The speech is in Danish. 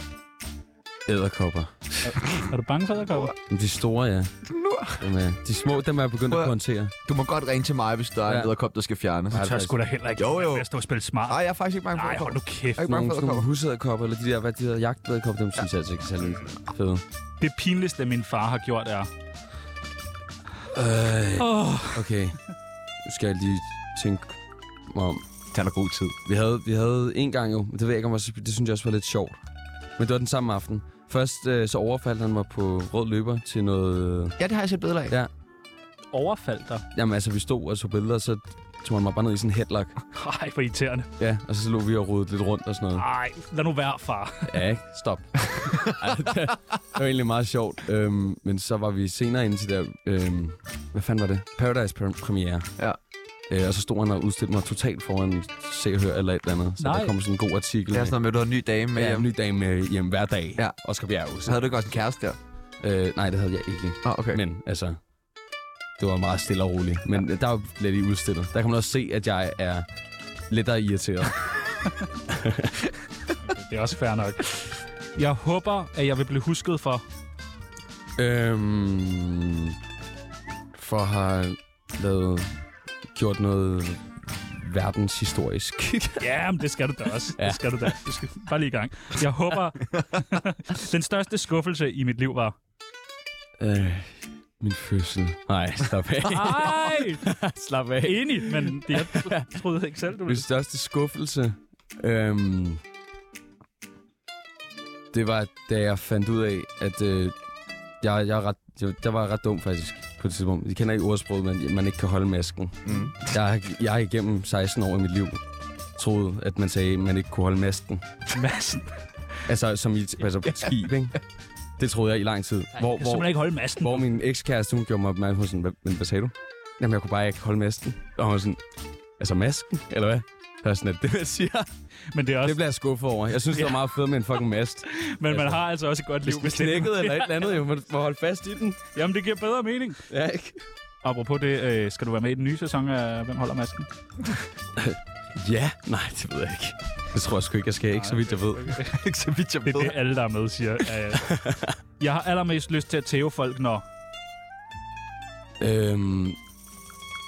æderkopper. Er du bange for æderkopper? Men De store, ja. Dem er, de små, dem er jeg begyndt Prøv at at- håndtere. Du må godt ringe til mig, hvis der er Ja. en æderkop, der skal fjernes. Du tør sgu da heller ikke. Jo, jo. Jeg stå og spille smart. Nej, jeg er faktisk ikke bange for Nej, hold nu æderkopper. kæft. Jeg er ikke bange Nogle, for sådan nogle æderkopper. husedderkopper, eller de der, hvad de hedder, jagtæderkopper, dem synes jeg altså ikke er særlig fede. Det pinligste, min far har gjort, er... Øh, Åh, okay. Nu skal jeg lige tænke mig om. Tag dig god tid. Vi havde, vi havde en gang jo, men det ved jeg ikke om, jeg synes- det synes jeg også var lidt sjovt. Men det var den samme aften. Først øh, så overfaldt han mig på rød løber til noget... Ja, det har jeg set billeder af. Ja, overfaldt dig. jamen altså vi stod og så billeder, og så tog han mig bare ned i sådan en headlock. Ej, for irriterende. Ja, og så lå vi og rodede lidt rundt og sådan noget. Ej, lad nu være, far. Ja, ikke? Stop. Ej, det, det var egentlig meget sjovt. Øhm, men så var vi senere inde til der... Øhm, hvad fanden var det? Paradise pre- premiere. Ja. Øh, og så stod han og udstillede mig totalt foran Se og Hør eller et eller andet. Så Nej. der kom sådan en god artikel. Det er sådan noget med, at du har en ny dame med med, ja, en hjem. ny dag med hjem hver dag. Ja. Oscar Bjerg. Så havde du ikke også en kæreste der? Øh, nej, det havde jeg ikke. Ah, okay. Men. Men altså, det var meget stille og roligt. Men ja. der blev de udstillet. Der kan man også se, at jeg er lettere irriteret. Det er også fair nok. Jeg håber, at jeg vil blive husket for... øhm, for at have lavet, gjort noget verdenshistorisk. Ja, men det skal du da også. Ja. Ja. Det skal du da. Du skal bare lige i gang. Jeg håber... Den største skuffelse i mit liv var... øh, min fødsel. Nej, stop af. Ej! slap af. Enig, men det, jeg troede ikke selv, du Min ville. største skuffelse... Øhm, det var, da jeg fandt ud af, at øh, jeg, jeg, er ret, jeg, der var jeg ret dum faktisk på et tidspunkt. Jeg kender ikke ordsproget, men man ikke kan holde masken. Mm. Jeg, har- jeg har igennem 16 år i mit liv troet, at man sagde, at man ikke kunne holde masken. Massen. Altså, som i, altså på et skib, ikke? Det troede jeg i lang tid. Hvor, Jeg kan hvor, simpelthen ikke holde massen. hvor min ekskæreste, hun gjorde mig opmærksom på sådan, "Hvad- men hvad sagde du? Jamen, jeg kunne bare ikke holde masken. Og hun var sådan, altså masken, eller hvad? Så er jeg sådan, at det, jeg siger, Men, det er det også, bliver jeg skuffet over. Jeg synes, det var meget fedt med en fucking mast. men man har altså også et godt liv, Hvis den knækkede eller et eller andet, jo, man får holde fast i den. Jamen, det giver bedre mening. Ja, ikke? Apropos det, øh, skal du være med i den nye sæson af Hvem holder masken? Ja, nej, det ved jeg ikke. Det tror jeg sgu ikke, jeg skal. Ikke så vidt, jeg ved. ikke så vidt, jeg Det er det, ved. alle, der er med, siger. Øh, jeg har allermest lyst til at tæve folk, når... Øhm,